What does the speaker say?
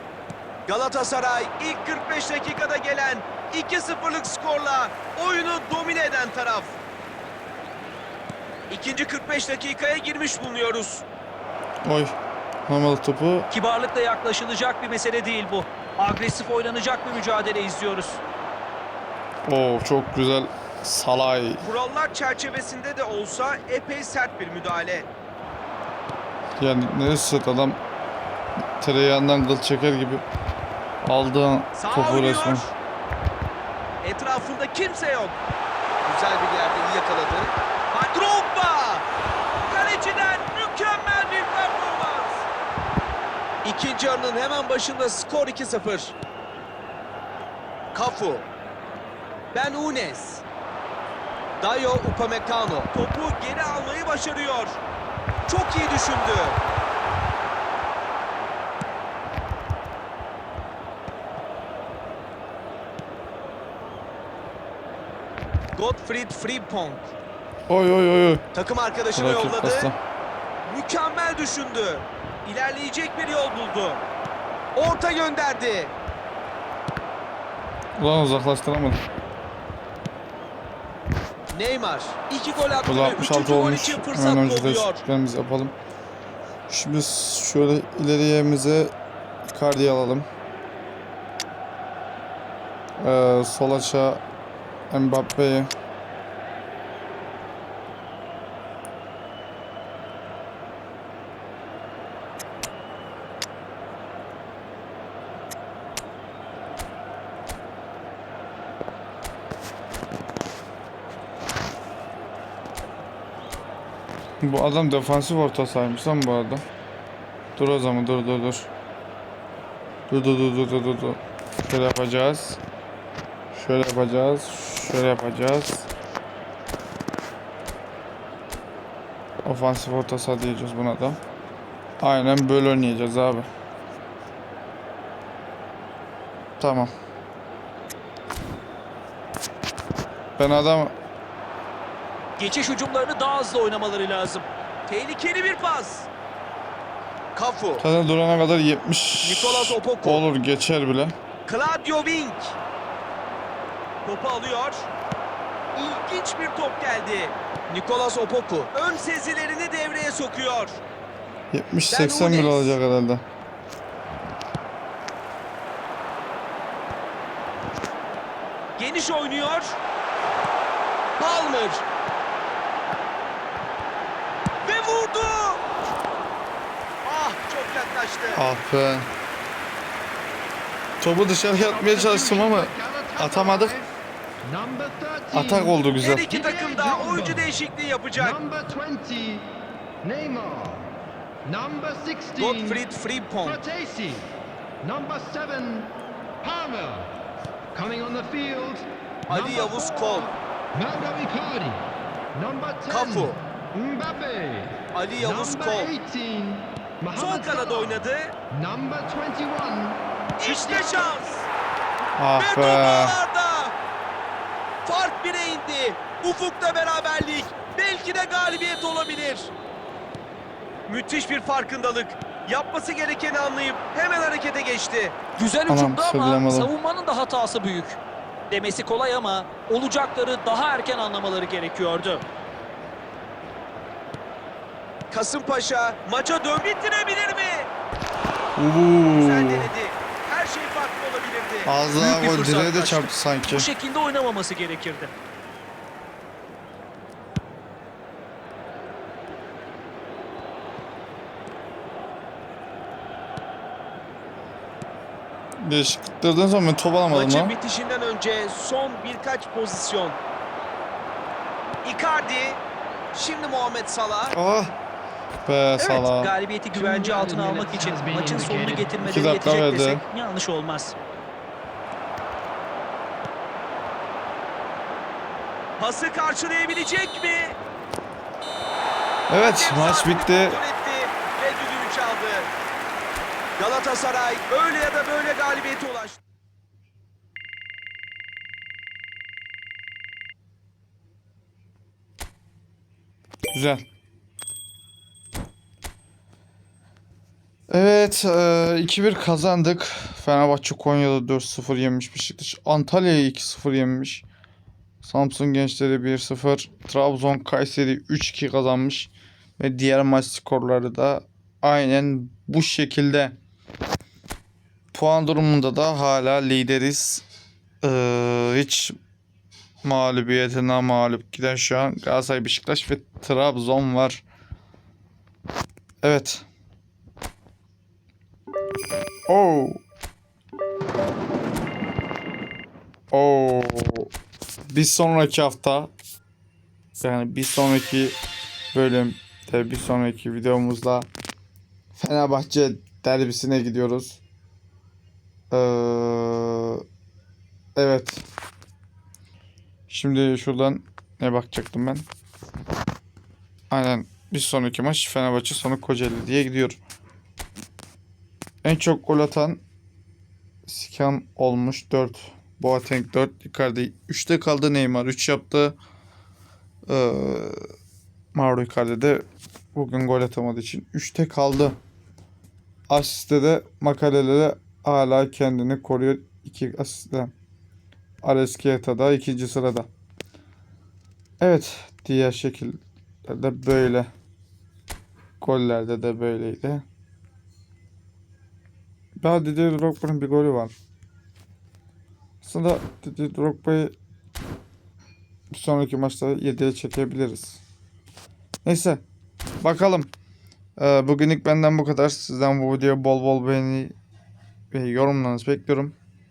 Galatasaray ilk 45 dakikada gelen 2-0'lık skorla oyunu domine eden taraf. İkinci 45 dakikaya girmiş bulunuyoruz. Oy. Hamalı topu. Kibarlıkla yaklaşılacak bir mesele değil bu. Agresif oynanacak bir mücadele izliyoruz. Oo çok güzel. Salay. Kurallar çerçevesinde de olsa epey sert bir müdahale. Yani neresi adam tereyağından kıl çeker gibi aldığı Sağ topu oynuyor. resmen. Etrafında kimse yok. Güzel bir yerde iyi yakaladı. Ha, Drogba! Kaleciden mükemmel bir performans. İkinci yarının hemen başında skor 2-0. Cafu. Ben Unes. Dayo Upamecano topu geri almayı başarıyor. Çok iyi düşündü. Gottfried Frimpong Oy oy oy oy. takım arkadaşını Rakip yolladı. pasta. Mükemmel düşündü. İlerleyecek bir yol buldu. Orta gönderdi. Ulan uzaklaştıramadım. Neymar iki gol attı ve 66 üçüncü gol olmuş. Hemen önce de şutlarımızı yapalım. Şimdi şöyle ileriyemize Icardi'yi alalım. Ee, sol açığa Mbappe'yi. Bu adam defansif orta sahaymış lan bu arada. Dur o zaman dur dur dur. Dur dur dur dur dur dur. dur. Şöyle yapacağız. Şöyle yapacağız. Şöyle yapacağız. Ofansif orta saha diyeceğiz buna da. Aynen böyle oynayacağız abi. Tamam. Ben adam Geçiş hücumlarını daha hızlı oynamaları lazım. Tehlikeli bir pas. Cafu. zaten durana kadar 70 Nicolas Opoku. olur geçer bile. Claudio Wink. Topu alıyor. İlginç bir top geldi. Nicolas Opoku ön sezilerini devreye sokuyor. 70-80 bile olacak herhalde. Geniş oynuyor. Palmer. Ve vurdu. Ah çok yaklaştı. Ah be. Topu dışarı atmaya çalıştım ama atamadık. Number 13. Atak oldu Her güzel. iki takım da oyuncu değişikliği yapacak. Number 20. Neymar. Number 16. Gottfried Frimpong. Number 7. Palmer. Coming on the field. Ali Yavuz Kol. Mauro Icardi. Number 10. Cafu. Mbappe. Ali Yavuz Number Kol. 18. Sol kanada oynadı. Number 21. İşte şans. Ah be. Fark bire indi. Ufukta beraberlik. Belki de galibiyet olabilir. Müthiş bir farkındalık. Yapması gerekeni anlayıp hemen harekete geçti. Güzel Anam, hücumdu ama savunmanın da hatası büyük. Demesi kolay ama olacakları daha erken anlamaları gerekiyordu. Kasımpaşa maça dön bitirebilir mi? Güzel denedi. Her şey farklı olabilirdi. Az Büyük daha bir gol fırsat direğe de kaçtı. çarptı sanki. Bu şekilde oynamaması gerekirdi. Değişikliklerden sonra ben top alamadım Maçın lan. bitişinden önce son birkaç pozisyon. Icardi, şimdi Muhammed Salah. Ah. Be Evet, Salah. galibiyeti güvence altına almak için maçın sonunu getirmeleri yetecek verdi. desek yanlış olmaz. Pası karşılayabilecek mi? Evet maç Efsane bir bitti. Galatasaray öyle ya da böyle galibiyete ulaştı. Güzel. Evet, e, 2-1 kazandık. Fenerbahçe Konya'da 4-0 yenmiş Beşiktaş. Antalya'yı 2-0 yenmiş. Samsun Gençleri 1-0. Trabzon Kayseri 3-2 kazanmış. Ve diğer maç skorları da aynen bu şekilde. Puan durumunda da hala lideriz. Ee, hiç mağlubiyetine mağlup giden şu an Galatasaray, Beşiktaş ve Trabzon var. Evet. Oo. Oo. Bir sonraki hafta yani bir sonraki bölümde bir sonraki videomuzda Fenerbahçe derbisine gidiyoruz. Ee, evet. Şimdi şuradan ne bakacaktım ben? Aynen bir sonraki maç Fenerbahçe sonu Kocaeli diye gidiyor. En çok gol atan Sikan olmuş 4. Boateng 4. Icardi 3'te kaldı Neymar 3 yaptı. Ee, Mauro Icardi de bugün gol atamadığı için 3'te kaldı. Asiste de Makalele hala kendini koruyor. 2 asiste. Arezkieta da ikinci sırada. Evet. Diğer şekillerde böyle. Gollerde de böyleydi. Daha Didier Drogba'nın bir golü var. Aslında Didier Drogba'yı bir sonraki maçta 7'ye çekebiliriz. Neyse. Bakalım. Ee, bugünlük benden bu kadar. Sizden bu videoya bol bol beğeni ve yorumlarınızı bekliyorum.